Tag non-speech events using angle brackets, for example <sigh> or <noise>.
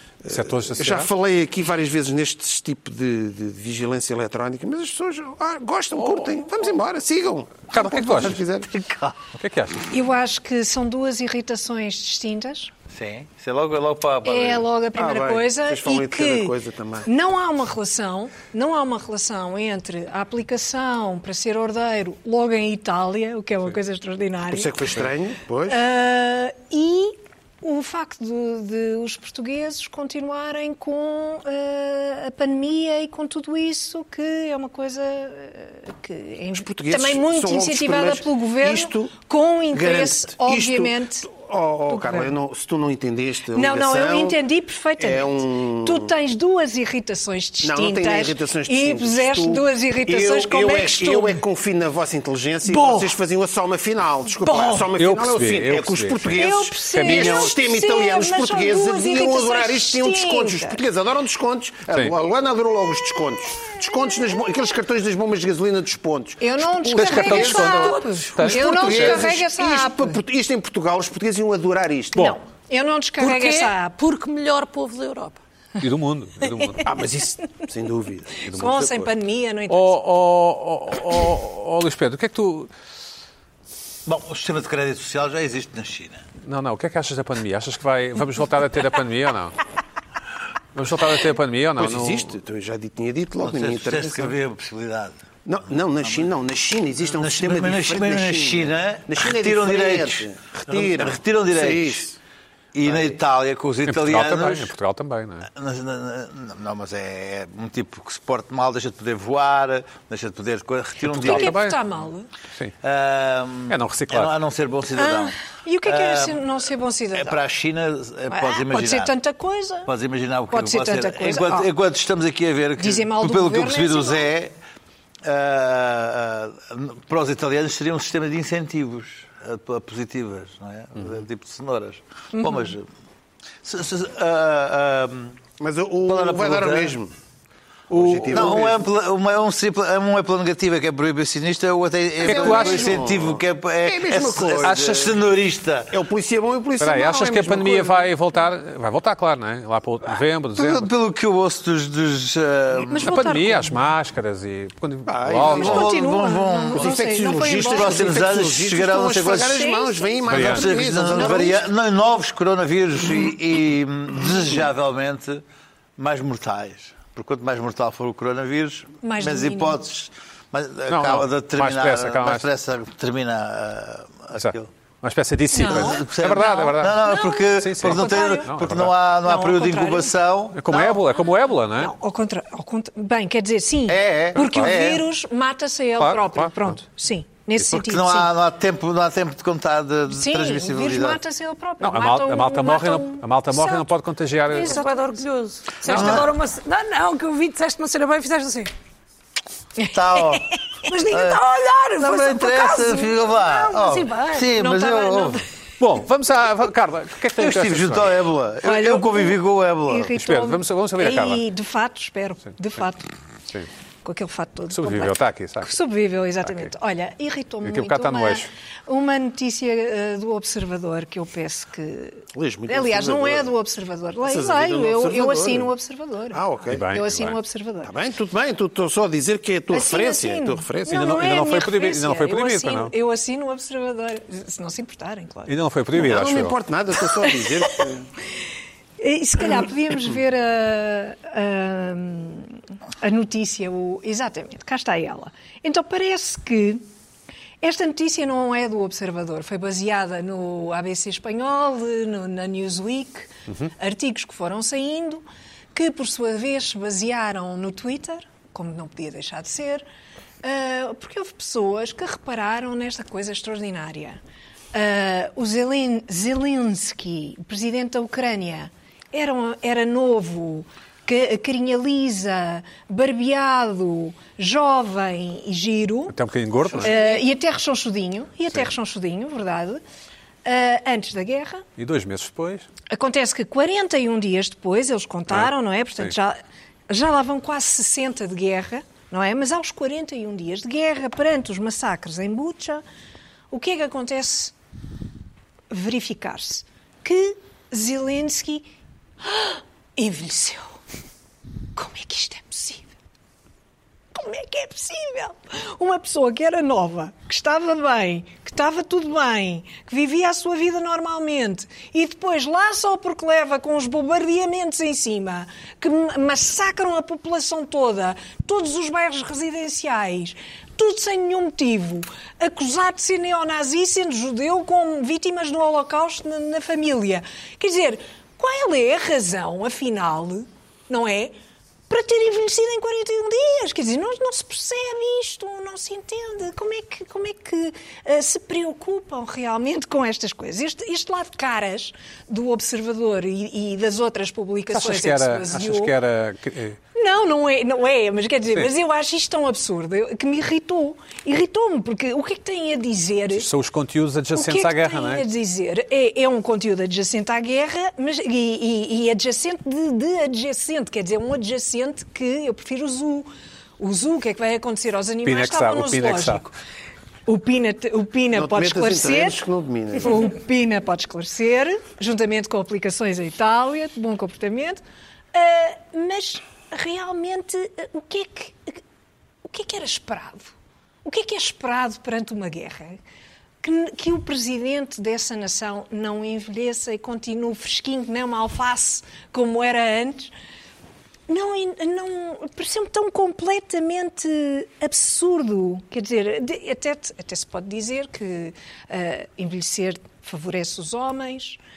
Setores da Eu já sociedade? falei aqui várias vezes neste tipo de, de vigilância eletrónica, mas as pessoas ah, gostam, curtem, vamos embora, sigam. Carla, Oh. o que é que tu achas? Quiser. O que é que achas? Eu acho que são duas irritações distintas. Sim. Isso é logo, logo para. para- É logo a Ah, primeira bem, coisa. vocês falam E de cada que coisa também. não há uma relação, não há uma relação entre a aplicação para ser ordeiro logo em Itália, o que é uma coisa Por extraordinária. isso é que foi estranho, pois. Ah, e o facto de, de os portugueses continuarem com ah, a pandemia e com tudo isso, que é uma coisa ah, que é Os portugueses também muito são logo os incentivada primeiros. pelo governo, Isto com interesse, garante-te. obviamente. Isto, oh, oh, do Carla, eu governo. não- se tu não entendeste a Não, não, eu ligação, entendi perfeitamente. É um... Tu tens duas irritações distintas. Não, não tem nem irritações E distintas. puseste Tu- duas irritações eu, como eu é que estou. Eu é que confio na vossa inteligência Bom. e vocês faziam a soma final. Desculpa, Bom. a soma Eu final é o percebi, seguinte: eu é que os percebi. Eu portugueses, percebo, este eu sistema percebo, italiano, os mas são portugueses duas deviam adorar irritações isto, tinham descontos. Os distintas. portugueses adoram descontos. A Sim. a Luana adorou logo os descontos. Descontos nas bo- aqueles cartões das bombas de gasolina dos pontos. Eu não Os- descarrego cartões essa são app. todos. Eu não portugueses, descarrego essa isto app. para Portu- Isto em Portugal, os portugueses iam adorar isto. Bom. Não, eu não descarrego Porquê? essa app. Porque melhor povo da Europa. E do mundo, e do <laughs> mundo. Ah, mas isso, sem dúvida. Com, sem pandemia, Oh, não Ó, interessa. ó, ó, ó, ó, oh, Luís Pedro, o que é que tu... Bom, o sistema de crédito social já existe na China. Não, não, o que é que achas da pandemia? Achas que vai... vamos voltar a ter a pandemia ou não? Vamos voltar a ter a pandemia ou não? Mas Não- existe, então eu já di- tinha dito logo na Não sei minha se disseste que intervenção. havia a possibilidade. Não, não, na China não, na China existe um Ah, Na sistema China- mas na diferente China- na na China. China Na China é retiram diferente. direitos. Retiram. Retiram direitos. Sim, isso. E na Itália, com os Em Portugal italianos. também, em Portugal também, não é? Na- na- na- Não, mas é um tipo que se porte mal, deixa de poder voar, deixa de poder. co- Retira um O que é que direito. também. é portar mal? Sim. Ah, Ahm, É não reciclar. É não, a não ser bom cidadão. E o que é que é Ahm, ser- não ser bom cidadão? Ah, é para a China, é, Ah, podes imaginar. pode ser tanta coisa. Podes imaginar o que Pode ser você- é tanta coisa. Enquanto, Ah. enquanto estamos aqui a ver, que, Dizem mal do pelo que eu governo, percebi é do assim Zé, ah, ah, para os italianos seria um sistema de incentivos ah, positivas, não é? Uhum. Tipo de cenouras. Uhum. Bom, mas. se- se- eh, ah, ah, Mas o, o- Qual era a vai dar o pergunta? mesmo. O objetivo é o Não, um é, mesmo. pla- uma, é um, tripla- é um é pela negativa, que é proibicionista, ou até é, que é que tu pelo achas? incentivo, que é, É a mesma coisa. Achas cenorista. É o polícia bom e o polícia Espera aí, mau, achas é que a mesma pandemia coisa. vai voltar? Vai voltar, claro, não é? Lá para o- novembro, Pelo, dezembro. pelo que eu ouço dos... dos ah, Mas A voltar pandemia, como? as máscaras e... Quando... Vai, o Mas álcool. vão- continua, vão- vão- não- não os Os sei, não foi infectologistas, embora. os infectologistas chegarão estão não a sei quantos- esfregar as mãos, vêm mais Variantes. vários meses, eles adoram Varia- isto. não, novos coronavírus e, e, desejavelmente, mais mortais. Porque quanto mais mortal for o coronavírus, Mais menos domínio. hipóteses. Mas não, acaba de mais terminar... depressa, acaba mais mais- depressa termina ah, Exato. aquilo. Uma espécie de ciclo. Não. É verdade, é verdade. Não, não, porque, Sim, sim. porque não, Ao tem- contrário. Não, é porque verdade. não há, não há Não, ao período de contrário. incubação. É como Não. ébola, é como ébola, não é? Não, ao contra... ao contra- Bem, quer dizer, sim. É, é. porque Claro. o É. vírus mata-se a ele Claro, próprio. claro. Pronto, sim. Nesse Porque sentido, não sim. há, não há tempo, não há tempo de contar de, de Sim, o vírus transmissibilidade. mata-se ele próprio. Não, a, Mata malta, a um- malta morre, e mata não, um- a malta morre e não Exato. pode contagiar. Isso. Estou quase é orgulhoso. Disseste agora uma. ce- Não, não, que eu vi, disseste uma cena bem e fizeste assim. Tá, ó. <laughs> Mas ninguém está a olhar. É. foi Não me só por interessa, acaso. fica lá. Não, mas Ó, e bem. Sim, Não mas tá eu. oh, bem, não. Bom, vamos à. va- Carla, o que é que tem Eu interesse estive esta junto ao semana? ébola. Eu, Olha, eu convivi com o ébola. Irritou-me. Espera, vamos- vamos ouvir a Carla. E, de fato, espero. de fato. Sim. com aquele fato todo. Sobreviveu, completo. está tá aqui, está aqui. Que sobreviveu, exatamente. Olha, irritou-me Aquilo muito cá está no uma, eixo. uma notícia eh, do Observador que eu peço que... Lês muito o Aliás, não é Observador. do Observador. Leio, Essas vidas leio. no Eu, eu Observador. assino o Observador. Ah, ok. E bem, eu e assino bem. o Observador. Está Tá bem, tudo bem. tu- Estou só a dizer que é a tua Assino, referência. É a assino. tua referência. Ainda não- é ainda não a foi minha proibido- ainda não foi referência. proibido, eu assino, não? Eu assino o observador, se não se importarem, claro. Ainda não foi proibido, Não, acho não me eu. importa nada, estou só a dizer que. E se calhar podíamos ver a, a, a notícia, o, exatamente, cá está ela. Então parece que esta notícia não é do Observador, foi baseada no ABC espanhol, no- na Newsweek, artigos que foram saindo, que por sua vez se basearam no Twitter, como não podia deixar de ser, ah, porque houve pessoas que repararam nesta coisa extraordinária. Ah, o Zelen- Zelensky, o presidente da Ucrânia, era, um- era novo, ca- carinha lisa, barbeado, jovem e giro. Até um bocadinho gordo, não é? Ah, e até rechonchudinho, e até rechonchudinho, verdade. Ah, antes da guerra, E dois meses depois, Acontece que 41 dias depois, eles contaram, É, não é? Portanto, sim. já, já lá vão quase 60 de guerra, não é? Mas aos 41 dias de guerra, perante os massacres em Bucha, o que é que acontece? Verificar-se que Zelensky <gasps> ah, envelheceu. Como é que isto é possível? Como é que é possível? Uma pessoa que era nova, que estava bem, que estava tudo bem, que vivia a sua vida normalmente e depois lá só porque leva com os bombardeamentos em cima, que ma- massacram a população toda, todos os bairros residenciais, tudo sem nenhum motivo, acusado de ser neonazi, sendo judeu, com vítimas do Holocausto na, na família. Quer dizer, qual é a razão, afinal, não é? para ter envelhecido em 41 dias. Quer dizer, não, não se percebe isto, não se entende. Como é que, como é que ah, se preocupam realmente com estas coisas? Este, este lado de caras do Observador e, e das outras publicações achas que em era. é que se Achas baseou- que era. que- eh, não, não é, não é, mas quer dizer, Sim. mas eu acho isto tão absurdo eu- que me irritou. Irritou-me, porque o que é que têm a dizer? São os conteúdos O que adjacentes é que à guerra, têm não a é? dizer? É, é um conteúdo adjacente à guerra mas, e, e- e adjacente de, de adjacente, quer dizer, um adjacente que eu prefiro o zoo. O zoo, o que é que vai acontecer aos animais Pina é que que sabe, estavam no o Pina é que sabe. zoológico? O Pina, o Pina Não te pode metas em terrenos esclarecer. que não dominas. O Um Pina pode esclarecer, juntamente com aplicações em Itália, de bom comportamento. Ah, mas realmente, ah, o que é que. O que é que era esperado? O que é que é esperado perante uma guerra? Que, que o presidente dessa nação não envelheça e continue fresquinho, que nem uma alface, como era antes. Não, en- não pareceu-me tão completamente absurdo. Quer dizer, de- até, te- até se pode dizer que ah, envelhecer favorece os homens,